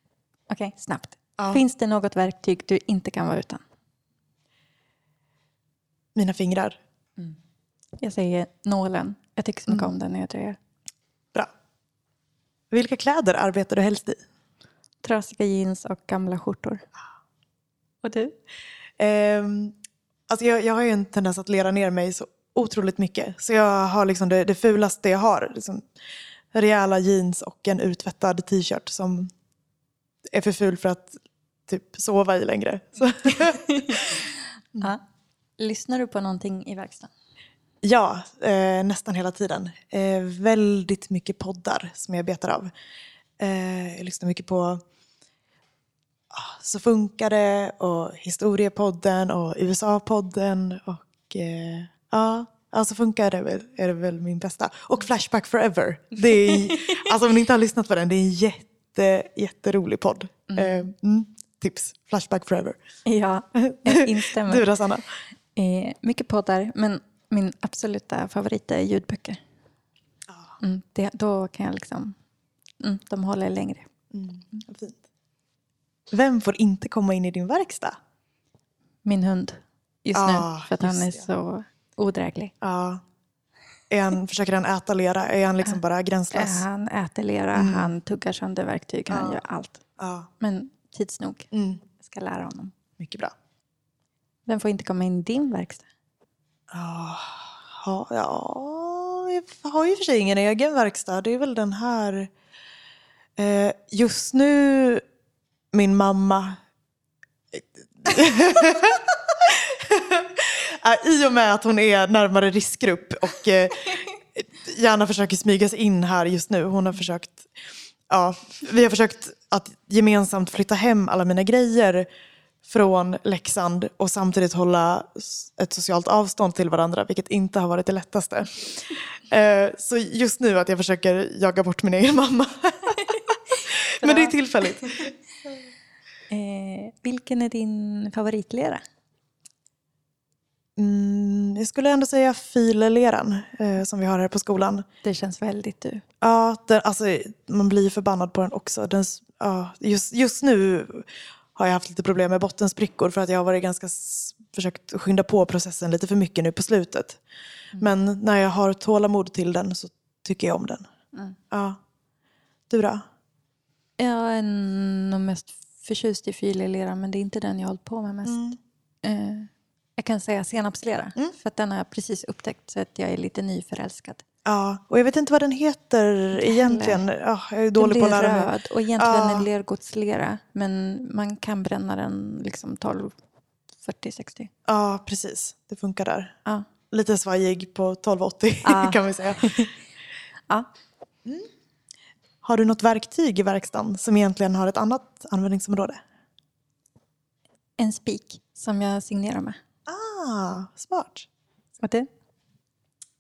Okej, snabbt. Ja. Finns det något verktyg du inte kan vara utan? Mina fingrar. Jag säger nålen. Jag tycker så mycket om den när jag. Bra. Vilka kläder arbetar du helst i? Trasiga jeans och gamla skjortor. Och du? Ehm, alltså jag, jag har ju en tendens att lera ner mig så otroligt mycket. Så jag har liksom det, det fulaste jag har. Liksom rejäla jeans och en uttvättad t-shirt som är för ful för att typ sova i längre. Så. Ja. Lyssnar du på någonting i verkstaden? Ja, eh, nästan hela tiden. Eh, väldigt mycket poddar som jag betar av. Eh, jag lyssnar mycket på ah, Så funkar det och Historiepodden och USA-podden och eh, ja, alltså funkar det väl, är det väl min bästa. Och Flashback Forever. Det är, alltså om ni inte har lyssnat på den, det är en jätte, jätterolig podd. Eh, mm, tips, Flashback Forever. Ja, jag instämmer. Du då Sanna? Eh, mycket poddar, men min absoluta favorit är ljudböcker. Mm, det, då kan jag liksom... Mm, de håller längre. Vad Fint. Vem får inte komma in i din verkstad? Min hund just Ah, nu, för att han är det. så odräglig. Ja. Är han, försöker han äta lera? Är han liksom bara gränslös? Han äter lera, han tuggar sönder verktyg, han gör allt. Ja. Men tids nog. Mm. Jag ska lära honom. Mycket bra. Vem får inte komma in i din verkstad? Ah, ja, ja, jag har ju för sig ingen egen verkstad. Det är väl den här... Eh, just nu, min mamma... I och med att hon är närmare riskgrupp och eh, gärna försöker smyga sig in här just nu. Hon har försökt... Ja, vi har försökt att gemensamt flytta hem alla mina grejer från Leksand och samtidigt hålla ett socialt avstånd till varandra, vilket inte har varit det lättaste. Eh, Så just nu att jag försöker jaga bort min egen mamma. Men det är tillfälligt. Eh, vilken är din favoritlera? Mm, jag skulle ändå säga fileleran eh, som vi har här på skolan. Det känns väldigt du. Ja, den, alltså, man blir förbannad på den också. Den, ja, just, just nu har jag haft lite problem med bottensprickor för att jag har varit ganska försökt skynda på processen lite för mycket nu på slutet. Men när jag har tålamod till den så tycker jag om den. Ja. Du då? Jag är nog mest förtjust i filelera, men det är inte den jag har hållit på med mest. Eh, jag kan säga senapslera, för att den har jag precis upptäckt så att jag är lite nyförälskad. Ja, och jag vet inte vad den heter egentligen. Ja, jag är Den dålig blir på att lära mig. röd och egentligen Ja. en lergodslera, men man kan bränna den liksom 12 40-60. Ja, precis. Det funkar där. Ja. Lite svajig på 1280 Ja. kan vi säga. ja. Har du något verktyg i verkstaden som egentligen har ett annat användningsområde? En spik som jag signerar med. Ah, smart. Och du?